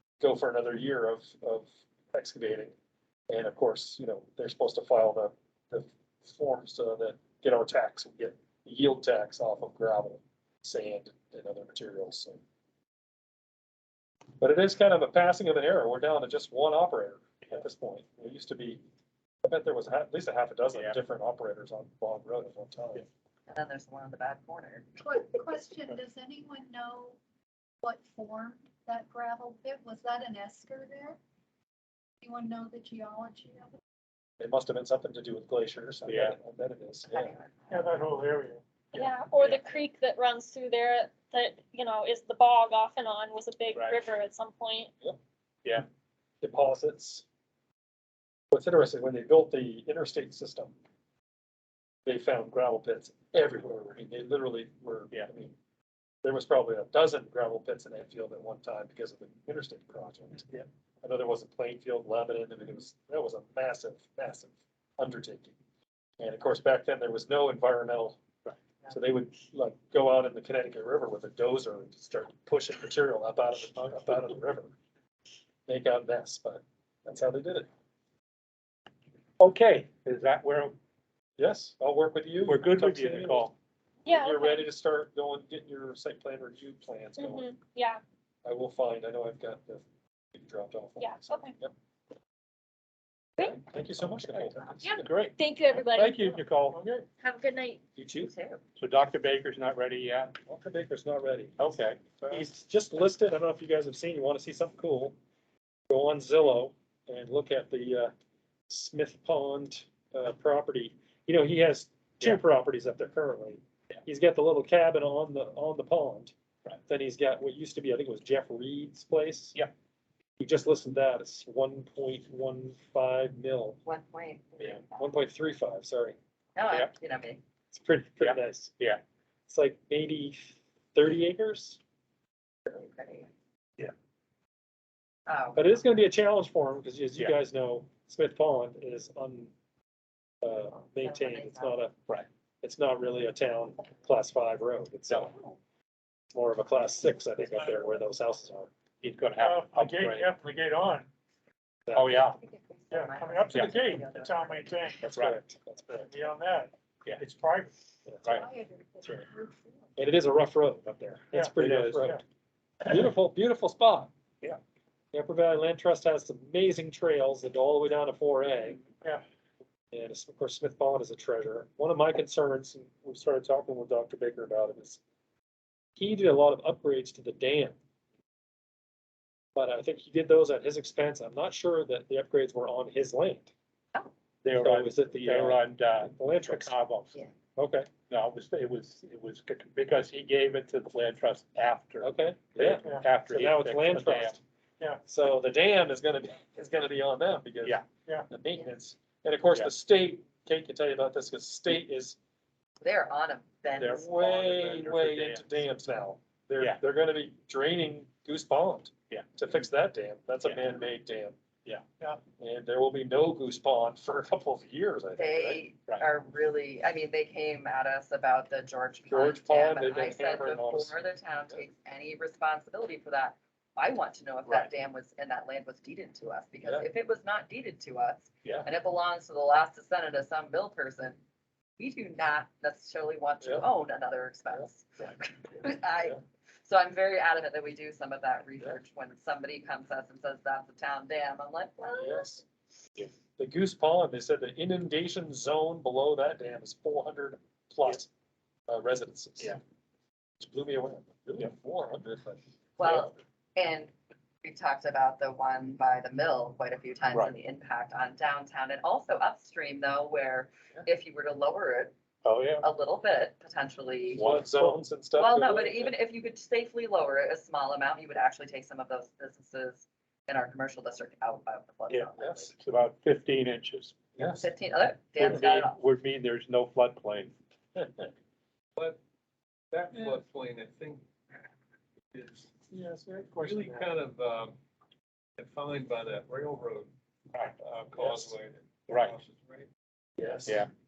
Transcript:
go for another year of, of excavating. And of course, you know, they're supposed to file the, the forms uh, that get our tax, we get yield tax off of gravel, sand, and other materials, so. But it is kind of a passing of an era, we're down to just one operator at this point, it used to be, I bet there was a ha- at least a half a dozen Yeah. different operators on Bog Road at one time. And then there's the one in the back corner. Quick question, does anyone know what form that gravel pit, was that an esker there? Anyone know the geology of it? It must have been something to do with glaciers. I bet- Yeah. I bet it is, yeah. Anyway, Yeah, that whole area. Yeah, or the creek that runs through there that, you know, is the bog off and on was a big Right. river at some point. Deposits. What's interesting, when they built the interstate system, they found gravel pits everywhere. I mean, they literally were, Yeah. I mean, there was probably a dozen gravel pits in Enfield at one time because of the interstate project. Yeah. I know there was a Plainfield, Lebanon, and it was, that was a massive, massive undertaking. And of course, back then, there was no environmental. So they would like go out in the Connecticut River with a dozer and start pushing material up out of, the up out of the river. They got a mess, but that's how they did it. Okay, is that where, Yes, I'll work with you. we're good with you, Talk to Nicole? Yeah. You're okay. ready to start going, getting your site plan review plans going. Mhm, Yeah, I will find, I know I've got the, you dropped off. on Yeah, it, so, okay. yep. Great. Okay, Thank you so much, Nicole. Yeah. Great. thank you, everybody. Thank you, Nicole. Okay, Have a good night. you too. So Dr. Baker's not ready yet? Walker Baker's not ready. Okay. He's just listed, I don't know if you guys have seen, you wanna see something cool, go on Zillow and look at the, uh, Smith Pond, uh, property. You know, he has two Yeah. properties up there currently. He's got the little cabin on the, on the pond. Right. Then he's got what used to be, I think it was Jeff Reed's place. Yeah. He just listed that, it's one point one five mil, One point. Yeah. one point three five, sorry. No, I, Yep. you know me. It's pretty, pretty Yeah. nice. Yeah. It's like maybe thirty acres. Really pretty. Yeah. Oh, But it is gonna be a challenge for him, because as you Yeah. guys know, Smith Pond is un, uh, maintained, it's not a. Right. It's not really a town class five road, it's uh, more of a class six, I think, up there where those houses are. He's gonna have. to Uh, the gate, upgrade. yeah, the gate on, Oh, yeah. I think if we sell yeah, mine, coming up to Yeah. the gate, the town maintained, That's Right. correct. That's correct. beyond um, that, Yeah. it's private. Yeah. Right. That's right. And it is a rough road up there. It's Yeah, pretty it rough is, road. Beautiful, beautiful spot. Yeah. The Upper Valley Land Trust has some amazing trails that go all the way down to four A. Yeah. And it's- of course, Smith Pond is a treasure. One of my concerns, and we started talking with Dr. Baker about it, is he did a lot of upgrades to the dam. But I think he did those at his expense. I'm not sure that the upgrades were on his land. They were So on, was it the, they were uh, on, uh, the land trust? Chicago. Yeah. Okay, No, it was, it was, it was c- because he gave it to the land trust after. okay, yeah. Yeah. After. So he now it's fixed land the dam. trust. Yeah. So the dam is gonna be, is gonna be on them because. Yeah. Yeah. The maintenance, and of course, Yeah. the state, Kate can tell you about this, because state is, They're on a they're bend. way, under for way into dams now. They're, Yeah. they're gonna be draining Goose Pond. Yeah. To fix that dam, that's a Yeah. man-made dam. Yeah. Yeah. And there will be no Goose Pond for a couple of years, I think, right? They Right. are really, I mean, they came at us about the George Pond George Dam, Pond, they've and I been said hammering all this- before the town takes any responsibility for that, I want to know if Right. that dam was, and that land was deeded to us, because Yeah. if it was not deeded to us, Yeah. and it belongs to the last descendant of some bill person, we do not necessarily want Yeah. to own another expense. Right. I, Yeah. so I'm very adamant that we do some of that research when somebody comes to us and says that's a town dam, I'm like, well, Yes. The Goose Pond, they said the inundation zone below that dam is four hundred plus uh, residences. Yeah. Which blew me away. Really, four hundred, but. well, and we've talked about the one by the mill quite a few times Right. and the impact on downtown and also upstream though, where if you were to lower it Oh, yeah. a little bit, potentially. Flood zones and stuff. Well, go no, but in. even if you could safely lower it a small amount, you would actually take some of those businesses in our commercial district out of the flood Yeah, zone. Yes, It's about fifteen inches. yes. Fifteen, oh, Dan's Would got mean, it all. would mean there's no floodplain. That Yeah. floodplain, I think, is Yes, we had a really question. kind of um, defined by that railroad Right. uh, causeway. that Right. crosses right Yes. Yeah.